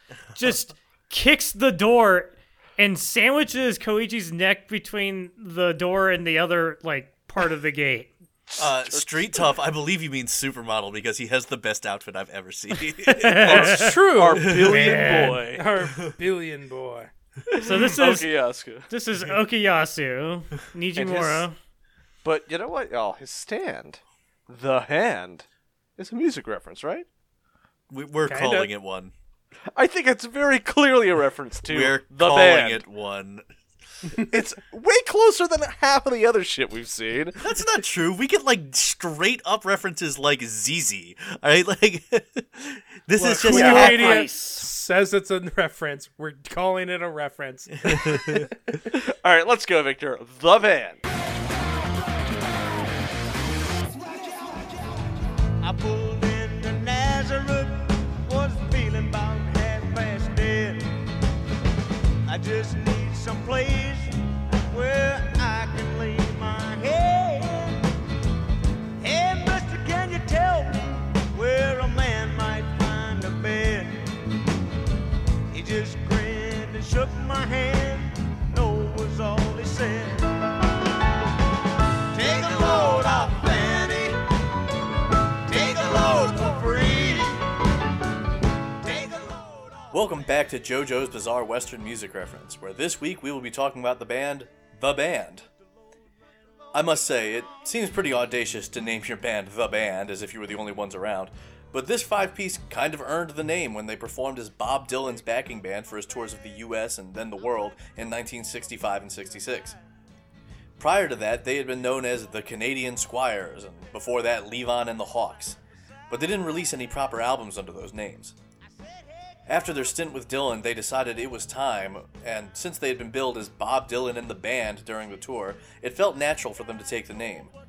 just kicks the door and sandwiches Koichi's neck between the door and the other like part of the gate. Uh, street tough, I believe you mean supermodel because he has the best outfit I've ever seen. It's true. Our billion Man. boy. Our billion boy. So this is Okuyasu. this is Okuyasu Nijimura. But you know what, y'all? His stand, the hand, is a music reference, right? We- We're Kinda. calling it one. I think it's very clearly a reference to We're the calling band. it one. It's way closer than half of the other shit we've seen. That's not true. We get like straight up references like ZZ. All right, like this is just Queen half- half Radio ice. says it's a reference. We're calling it a reference. All right, let's go, Victor. The band. I pulled into Nazareth, was feeling about half past dead. I just need some place where I can lay my head. Hey, mister, can you tell me where a man might find a bed? He just grinned and shook my hand, no was all he said. Take a load off, Fanny. Take a load for free. Take a load off. Welcome back to JoJo's Bizarre Western Music Reference, where this week we will be talking about the band The Band. I must say, it seems pretty audacious to name your band The Band as if you were the only ones around, but this five piece kind of earned the name when they performed as Bob Dylan's backing band for his tours of the US and then the world in 1965 and 66. Prior to that, they had been known as the Canadian Squires, and before that, Levon and the Hawks, but they didn't release any proper albums under those names. After their stint with Dylan, they decided it was time, and since they had been billed as Bob Dylan and the band during the tour, it felt natural for them to take the name.